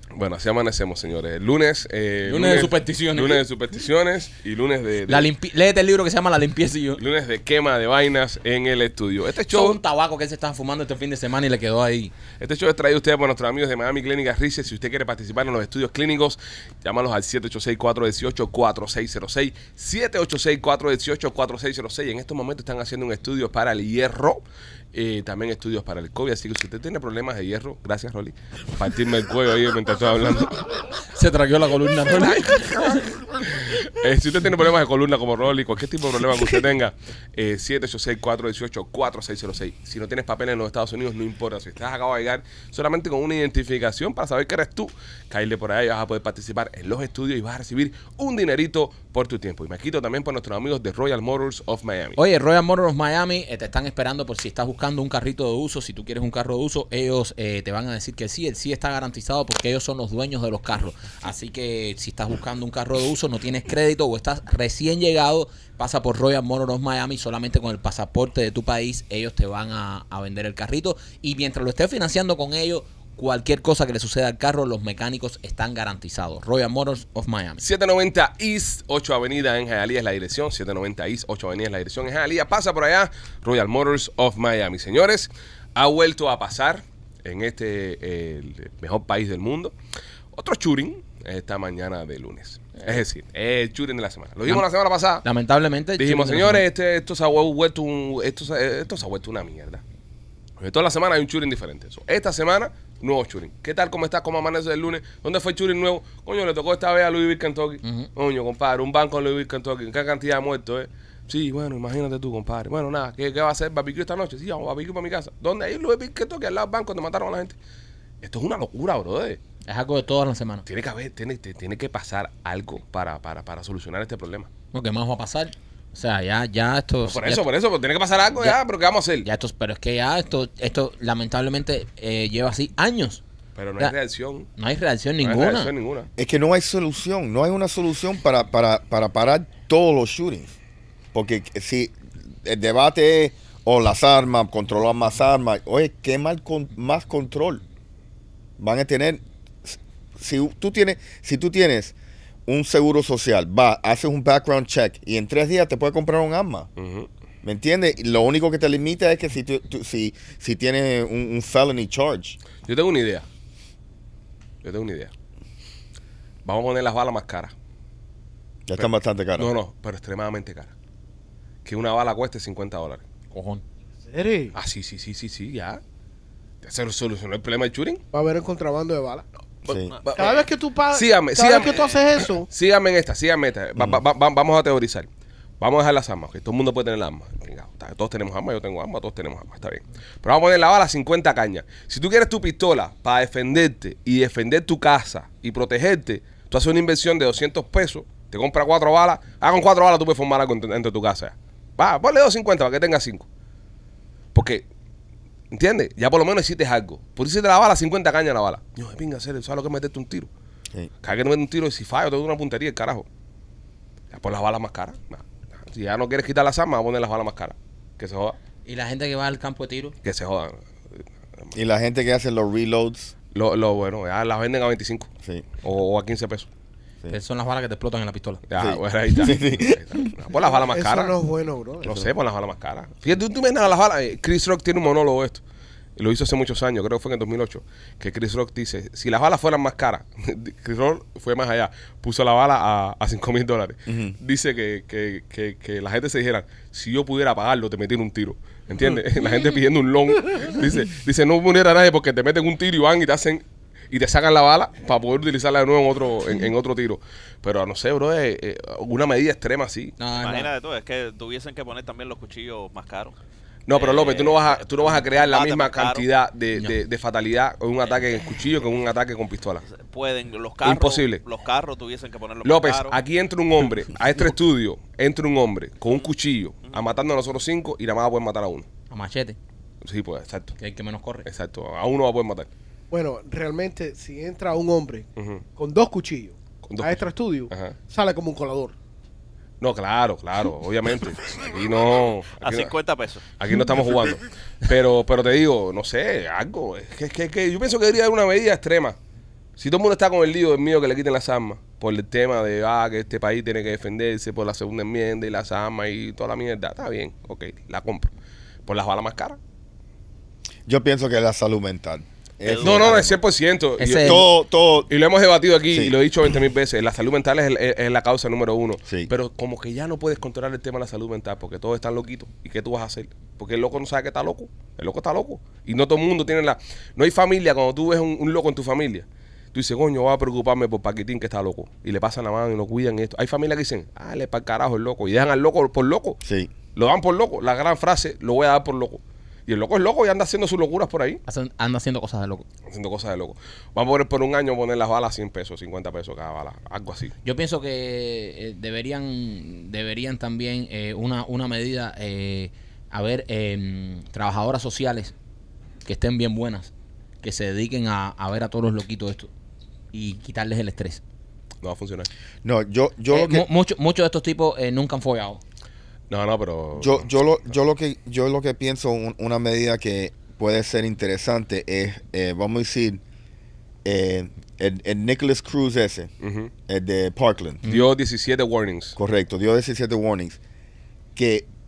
Bueno, así amanecemos, señores. El lunes, eh, Lunes de supersticiones. Lunes de supersticiones y lunes de, de- La limpi- Léete el libro que se llama La limpieza y yo. lunes de quema de vainas en el estudio. Este Eso es un show, tabaco que él se estaba fumando este fin de semana y le quedó ahí. este show es traído a ustedes por nuestros amigos de Miami Clínicas Research. Si usted quiere participar en los estudios clínicos, llámalos al 786-418-4606. 786-418-4606. En estos momentos están haciendo un estudio para el hierro. eh, también estudios para el COVID. Así que si usted tiene problemas de hierro, gracias, Rolly. Partirme el cuello ahí mientras estoy hablando. Se traqueó la columna. ¿no? Eh, si usted tiene problemas de columna como Rolly, cualquier tipo de problema que usted tenga, eh, 786-418-4606. Si no tienes papel en los Estados Unidos, no importa. Si estás acabado de llegar, solamente con una identificación para saber que eres tú, caerle por ahí, vas a poder participar en los estudios y vas a recibir un dinerito por tu tiempo. Y me quito también por nuestros amigos de Royal Motors of Miami. Oye, Royal Motors Miami eh, te están esperando por si estás buscando un carrito de uso. Si tú quieres un carro de uso, ellos eh, te van a decir que sí. El sí está garantizado porque ellos son los dueños de los carros. Así que si estás buscando un carro de uso, no tienes crédito o estás recién llegado, pasa por Royal Motors Miami solamente con el pasaporte de tu país. Ellos te van a, a vender el carrito y mientras lo estés financiando con ellos. Cualquier cosa que le suceda al carro, los mecánicos están garantizados. Royal Motors of Miami. 790 East 8 Avenida en Hialeah es la dirección. 790 East 8 Avenida es la dirección en Hialeah. Pasa por allá Royal Motors of Miami. Señores, ha vuelto a pasar en este eh, el mejor país del mundo otro churing esta mañana de lunes. Es decir, es el churing de la semana. Lo vimos la semana pasada. Lamentablemente. Dijimos, Chile- señores, este, esto, se ha vuelto un- esto, se- esto se ha vuelto una mierda. Porque Toda la semana hay un churing diferente. So, esta semana nuevo Churin. ¿Qué tal? ¿Cómo estás? ¿Cómo amaneces el lunes? ¿Dónde fue el Churin nuevo? Coño, le tocó esta vez a Louisville, Kentucky. Coño, compadre, un banco en Louisville, Kentucky. ¿En qué cantidad de muertos, eh? Sí, bueno, imagínate tú, compadre. Bueno, nada, ¿qué, qué va a hacer? ¿Barbecue esta noche? Sí, vamos a barbecue para mi casa. ¿Dónde? Ahí en Louisville, Kentucky, al lado del banco, te mataron a la gente. Esto es una locura, brother. Es algo de todas las semanas. Tiene que haber, tiene, te- tiene que pasar algo para, para, para solucionar este problema. Lo que más va a pasar. O sea, ya, ya esto. Por ya eso, por eso, pues, tiene que pasar algo ya, Ya. pero ¿qué vamos a hacer? Ya esto, pero es que ya esto, esto lamentablemente eh, lleva así años. Pero no Ya. hay reacción. No hay reacción No hay ninguna. reacción ninguna. Es que no hay solución, no hay una solución para, para, para parar todos los shootings. Porque si el debate es, o las armas, controlar más armas, oye, ¿qué mal con, más control van a tener? Si tú tienes, si tú tienes un seguro social, va, haces un background check y en tres días te puedes comprar un arma. Ujú. ¿Me entiendes? Y Lo único que te limita es que si, tú- tú- si, si tienes un, un felony charge. Yo tengo una idea. Yo tengo una idea. Vamos a poner las balas más caras. Ya están bastante caros. No, no, pero extremadamente caras. Que una bala cueste 50 dólares. Cojón. ¿Serio? Ah, sí, sí, sí, sí, sí, ya. ¿Se solucionó el problema del shooting? Va a haber el contrabando de balas. Sí. Va- Cada vez que tú pagas, Sígame, cada sígame. vez que tú haces eso, Síganme en esta, síganme en esta. Va- va- va- va- vamos a teorizar. Vamos a dejar las armas, que todo el mundo puede tener armas. Venga, está- todos tenemos armas, yo tengo armas, todos tenemos armas, está bien. Pero vamos a poner la bala 50 cañas. Si tú quieres tu pistola para defenderte y defender tu casa y protegerte, tú haces una inversión de 200 pesos, te compras cuatro balas, ah, con cuatro balas tú puedes formar algo dentro de tu casa. Va, ponle 250 para que tengas 5. Porque ¿Entiendes? Ya por lo menos hiciste algo. Por eso te la bala, 50 cañas la bala. No, de pinga, serio, ¿sabes lo que es meterte un tiro? Sí. Cada que te metes un tiro, si fallo, te doy una puntería, el carajo. Ya por las balas más caras. Nah, nah. Si ya no quieres quitar las armas, vamos a poner las balas más caras. Que se joda, Y la gente que va al campo de tiro. que se jodan. Y la gente que hace los reloads. Lo, lo bueno, ya las venden a 25 Sí. o, o a 15 pesos. Sí. que Son las balas que te explotan en la pistola. Ya, Sí. bueno, ahí está. Sí, sí. Ahí está. Nah, Por las balas más eso caras. no es bueno, bro. No sé, por las balas más caras. Fíjate, tú, tú ves nada, las balas. eh, Chris Rock tiene un monólogo de esto. Y Lo hizo hace muchos años, creo que fue en el 2008, que Chris Rock dice, si las balas fueran más caras, Chris Rock fue más allá, puso la bala a, a 5 mil dólares. Dice que, que, que, que la gente se dijera, si yo pudiera pagarlo, te metiera un tiro. ¿Entiendes? La gente pidiendo un long. Dice, dice no puniera a nadie porque te meten un tiro y van y te hacen y te sacan la bala para poder utilizarla de nuevo en otro en, en otro tiro. Pero no sé, bro, eh, eh, una medida extrema así. No, no. Imagínate tú, es que tuviesen que poner también los cuchillos más caros. No, pero López, tú no vas a, tú no vas a crear la Ah, misma te marcaron. cantidad de, de- de fatalidad con un ataque en cuchillo que con un ataque con pistola. Pueden, los carros. Imposible. Los carros tuviesen que ponerlos López, más caros. aquí entra un hombre, a este estudio entra un hombre con un cuchillo a matando a nosotros cinco y nada más va a poder matar a uno. A machete, Sí, pues, exacto. que es el que menos corre. Exacto, a uno va a poder matar. Bueno, realmente, si entra un hombre Ujú. con dos cuchillos Con dos a extra estudio, Ajá. sale como un colador. No, claro, claro, obviamente. Aquí no. A aquí no- 50 pesos. Aquí no estamos jugando. Pero, pero te digo, no sé, algo. Es que, es que- es que yo pienso que debería haber una medida extrema. Si todo el mundo está con el lío del mío que le quiten las armas, por el tema de ah, que este país tiene que defenderse por la segunda enmienda y las armas y toda la mierda, está bien, ok, la compro. Por las balas más caras. Yo pienso que es la salud mental. Eso No, no, no, algo. es 100%. Y- Ese- Todo, todo. Y lo hemos debatido aquí Sí. y lo he dicho 20 mil veces. La salud mental es, el- es- es la causa número uno. Sí. Pero como que ya no puedes controlar el tema de la salud mental porque todos están loquitos. ¿Y qué tú vas a hacer? Porque el loco no sabe que está loco. El loco está loco. Y no todo el mundo tiene la... No hay familia. Cuando tú ves un, un loco en tu familia, tú dices, coño, voy a preocuparme por Paquitín que está loco. Y le pasan la mano y lo cuidan y esto. Hay familias que dicen, ah, le para carajo el loco. Y dejan al loco por loco. Sí. Lo dan por loco. La gran frase, lo voy a dar por loco. Y el loco es loco y anda haciendo sus locuras por ahí Hacen- anda haciendo cosas de loco. haciendo cosas de loco. Vamos a poner por un año poner las balas 100 pesos, 50 pesos cada bala, algo así. Yo pienso que eh, deberían deberían también eh, una, una medida, eh, haber eh, trabajadoras sociales que estén bien buenas, que se dediquen a, a ver a todos los loquitos esto y quitarles el estrés. No va a funcionar. No, yo, yo Eh, lo que. mu- mucho- Muchos de estos tipos eh, nunca han follado. No, no, pero. Yo, yo lo, yo lo que yo lo que pienso un- una medida que puede ser interesante es eh, vamos a decir eh, el, el Nicholas Cruz ese, Ujú. el de Parkland. Dio 17 warnings. Correcto, dio 17 warnings que